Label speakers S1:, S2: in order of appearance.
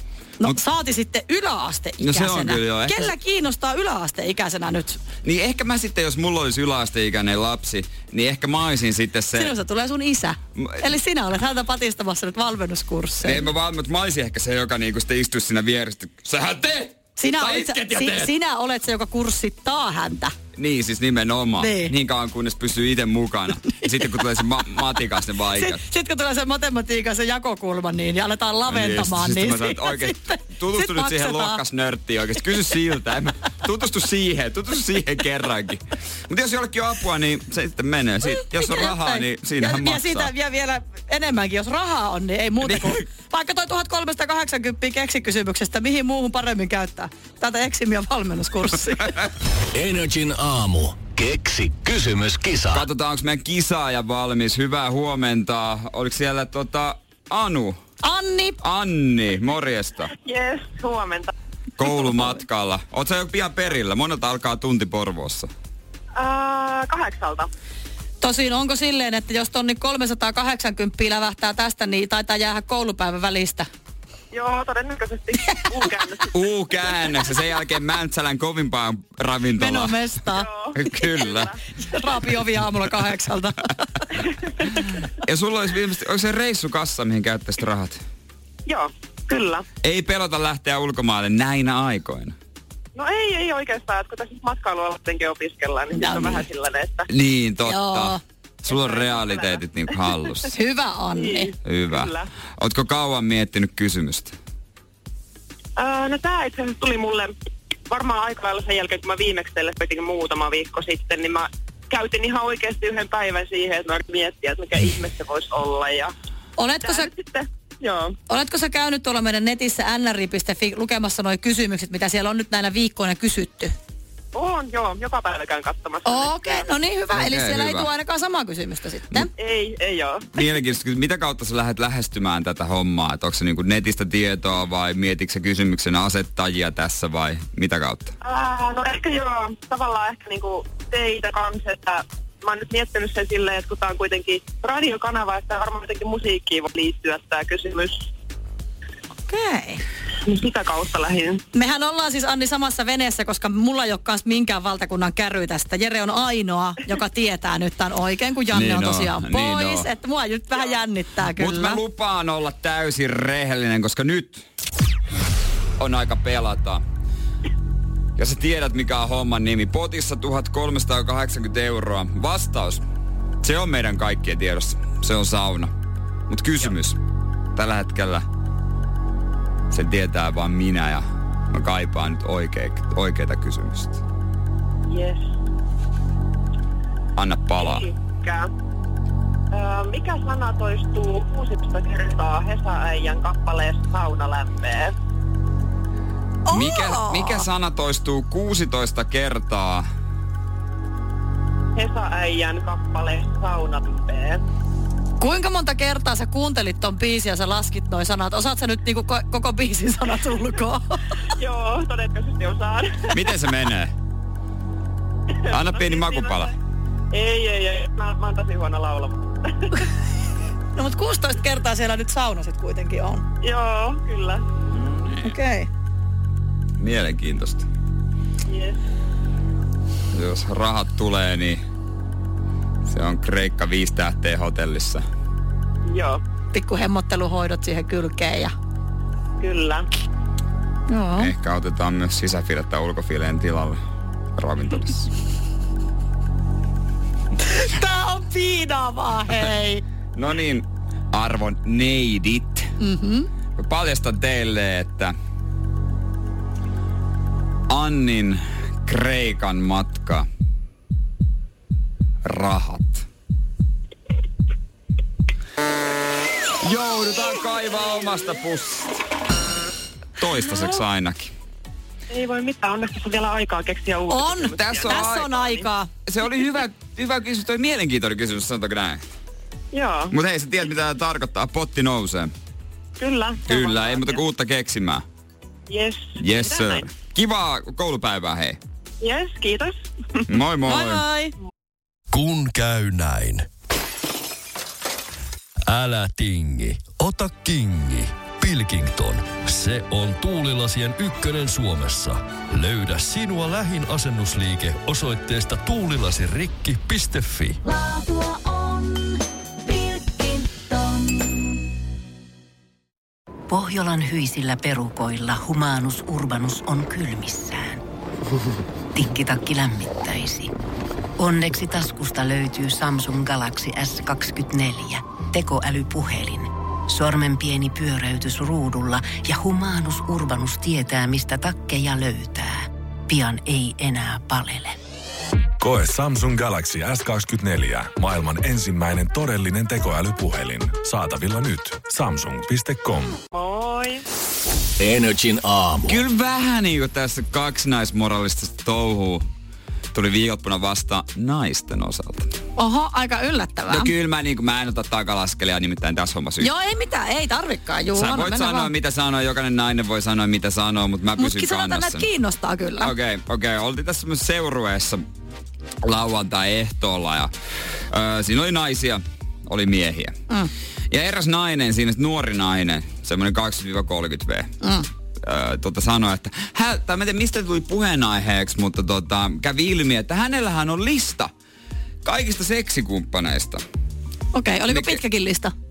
S1: No
S2: Mut-
S1: Mut, saati sitten
S2: No se
S1: yläasteikäisenä.
S2: on kyllä joo, ehkä-
S1: Kellä kiinnostaa yläasteikäisenä nyt?
S2: Niin ehkä mä sitten, jos mulla olisi yläasteikäinen lapsi, niin ehkä mä olisin sitten se...
S1: Sinusta tulee sun isä.
S2: M-
S1: Eli sinä olet häntä patistamassa nyt valmennuskursseja.
S2: Ei Niin, mä vaan, mutta mä olisin ehkä se, joka niinku sitten istuisi siinä vieressä. Sähän teet!
S1: Sinä
S2: Tai
S1: olet, se,
S2: itket ja
S1: si,
S2: teet!
S1: sinä olet se, joka kurssittaa häntä.
S2: Niin, siis nimenomaan. Niin,
S1: Niin.
S2: niin kauan kunnes pysyy itse mukana. Ja sitten kun tulee se ma- matikas, ne
S1: Sitten
S2: vaikeudet.
S1: sit kun tulee se matematiikan se jakokulma niin, ja aletaan laventamaan,
S2: Sitten siis
S1: niin,
S2: mä sanon, että oikein, tutustu nyt siihen luokkasnörttiin oikeasti. Kysy siltä. En mä, tutustu siihen, tutustu siihen kerrankin. Mutta jos jollekin on apua, niin se sitten menee. Sit, jos on rahaa, niin siinähän
S1: ja,
S2: maksaa.
S1: Ja siitä vielä, vielä enemmänkin, jos rahaa on, niin ei muuta
S2: Niin.
S1: kuin... Vaikka toi 1380 keksikysymyksestä, mihin muuhun paremmin käyttää? Tätä Eximia valmennuskurssia.
S3: Energin aamu. Keksi kysymyskisa.
S2: Katsotaan, onko meidän kisaaja valmis. Hyvää huomenta. Oliko siellä tota Anu?
S1: Anni,
S2: Anni, morjesta.
S4: Jes, huomenta.
S2: Koulumatkalla. Oletko jo pian perillä? Monelta alkaa tunti Porvoossa.
S4: Äh, kahdeksalta.
S1: Tosin onko silleen, että jos tonni 380 lävähtää tästä, niin taitaa jäädä koulupäivän välistä?
S4: Joo, todennäköisesti uukäännös.
S2: U-käännöksen, sen jälkeen Mäntsälän kovimpaan ravintolaan.
S1: Menomestaa.
S4: Joo.
S2: Kyllä.
S1: Raapi ovi aamulla kahdeksalta.
S2: Ja sulla olisi ilmeisesti, onko se reissukassa, mihin käyttäisit rahat?
S4: Joo, kyllä.
S2: Ei pelota lähteä ulkomaille näinä aikoina.
S4: No ei, ei oikeastaan, että kun tässä nyt matkailualla jotenkin opiskellaan, niin
S1: No
S4: no, on
S1: niin.
S4: vähän sillä että...
S2: Niin, totta. Joo.
S1: Joo.
S2: Sulla on realiteetit niin hallussa.
S1: Hyvä Anni.
S4: Niin,
S2: Hyvä.
S4: Kyllä.
S2: Ootko kauan miettinyt kysymystä?
S4: Äh, no tää itse asiassa tuli mulle varmaan aika lailla sen jälkeen, kun mä viimeksi teille petin muutama viikko sitten, niin mä käytin ihan oikeasti yhden päivän siihen, että mä yritin miettiä, että mikä ihme se voisi olla. Ja
S1: Oletko Mm.
S4: tää
S1: sä,
S4: nyt sitten, joo.
S1: oletko sä käynyt tuolla meidän netissä nri.fi lukemassa nuo kysymykset, mitä siellä on nyt näinä viikkoina kysytty?
S4: On, joo, joka päivä käyn katsomassa.
S1: Okei,
S4: Että-
S1: no niin hyvä. Eli
S2: Okei,
S1: siellä ei
S2: hyvä. Niin.
S1: tule ainakaan samaa kysymystä sitten.
S4: Ei, ei joo.
S2: Mielenkiintoista, kysymys. mitä kautta sä lähdet lähestymään tätä hommaa? Et onko se niinku netistä tietoa vai mietitkö sä kysymyksen asettajia tässä vai mitä kautta?
S4: Ää, no ehkä joo, tavallaan ehkä niinku teitä kanssa, että mä oon nyt miettinyt sen silleen, että kun tää on kuitenkin radiokanava, että tää varmaan jotenkin musiikkiin voi liittyä tää kysymys.
S1: Okei.
S4: Niin sitä kautta lähin.
S1: Mehän ollaan siis Anni samassa veneessä, koska mulla ei ole kans minkään valtakunnan käry tästä. Jere on ainoa, joka tietää nyt tämän oikein, kun Janne
S2: Niin
S1: on
S2: on,
S1: tosiaan
S2: niin
S1: pois.
S2: on.
S1: että mua nyt vähän jännittää kyllä.
S2: Mutta mä lupaan olla täysin rehellinen, koska nyt on aika pelata. Ja sä tiedät, mikä on homman nimi. Potissa 1380 euroa. Vastaus. Se on meidän kaikkien tiedossa. Se on sauna. Mutta kysymys. Tällä hetkellä sen tietää vaan minä ja mä kaipaan nyt oikea, oikeita kysymystä.
S4: Yes.
S2: Anna palaa.
S4: Tykkää. Öö, mikä sana toistuu 16 kertaa Hesa-äijän kappaleessa sauna lämpee?
S2: Mikä,
S1: Oo!
S2: mikä sana toistuu 16 kertaa?
S4: Hesa-äijän kappaleessa sauna lämpee.
S1: Kuinka monta kertaa sä kuuntelit ton biisin ja sä laskit noi sanat? Osaat sä nyt niinku ko- koko biisin sanat ulkoa?
S4: Joo, todennäköisesti osaan.
S2: Miten se menee? Anna pieni makupala.
S4: ei, ei, ei. Mä, mä oon tosi huono laulama.
S1: No mut 16 kertaa siellä nyt saunaset kuitenkin on.
S4: Joo, kyllä.
S2: Niin.
S1: Okei. Okay.
S2: Mielenkiintoista.
S4: Yes.
S2: Jos rahat tulee, niin se on Kreikka viisi tähteä hotellissa.
S4: Joo,
S1: Pikku hemmotteluhoidot siihen kylkeen ja...
S4: kyllä.
S1: Joo.
S2: Ehkä otetaan myös sisäfilettä ulkofileen tilalle ravintolassa.
S1: Tää on piinaavaa, hei!
S2: No niin, arvon neidit. Mm-hmm. Paljastan teille, että Annin Kreikan matka rahat. Joudutaan kaivaa omasta pussista. Toistaiseksi ainakin.
S4: Ei voi mitään, onneksi tässä on vielä aikaa keksiä uutta.
S1: On!
S2: Tässä on
S1: Tässä on aikaa.
S2: Se oli hyvä, hyvä kysymys, toi mielenkiintoinen kysymys, sanotaanko näin.
S4: Joo,
S2: Mutta hei, sä tiedät mitä tää tarkoittaa, potti nousee.
S4: kyllä.
S2: Kyllä, ei muuta kuin uutta keksimään.
S4: Yes.
S2: Yes
S4: Tehdään
S2: sir.
S4: näin.
S2: Kivaa koulupäivää hei.
S4: Yes, kiitos.
S2: Moi moi.
S1: Moi moi!
S5: Kun käy näin. Älä tingi, ota kingi. Pilkington, se on tuulilasien ykkönen Suomessa. Löydä sinua lähin asennusliike osoitteesta tuulilasirikki.fi.
S6: Laatua on Pilkington.
S7: Pohjolan hyisillä perukoilla humanus urbanus on kylmissään. Tikkitakki lämmittäisi. Onneksi taskusta löytyy Samsung Galaxy S24. Tekoälypuhelin. Sormen pieni pyöräytys ruudulla ja humanus urbanus tietää, mistä takkeja löytää. Pian ei enää palele.
S8: Koe Samsung Galaxy S24. Maailman ensimmäinen todellinen tekoälypuhelin. Saatavilla nyt. Samsung.com.
S4: Moi.
S3: Energin aamu.
S2: Kyllä vähän niinku tässä kaksinaismoralistista touhuu tuli viikonloppuna vasta naisten osalta.
S1: Oho, aika yllättävää.
S2: No kyllä mä, niinku, mä en ota takalaskelia nimittäin tässä hommassa yhtään.
S1: Ah. Joo, ei mitään, ei tarvikaan, juu.
S2: Sä
S1: anna
S2: voit
S1: mennä
S2: sanoa
S1: vaan.
S2: mitä sanoo, jokainen nainen voi sanoa mitä sanoo, mutta mä pysyn
S1: Mutkin sanotaan, että
S2: kannassa.
S1: kiinnostaa kyllä.
S2: Ah. Okei, okei. Oltiin tässä myös seurueessa lauantai-ehtoolla ja ö, siinä oli naisia, oli miehiä. Mm. Ja eräs nainen siinä, nuori nainen, semmoinen 20-30 V, mm. ö, tota sanoi, että hä, tai mä en tiedä, mistä tuli puheenaiheeksi, mutta tota, kävi ilmi, että hänellähän on lista kaikista seksikumppaneista.
S1: Okei, okay, oliko
S2: Mikä-
S1: pitkäkin lista?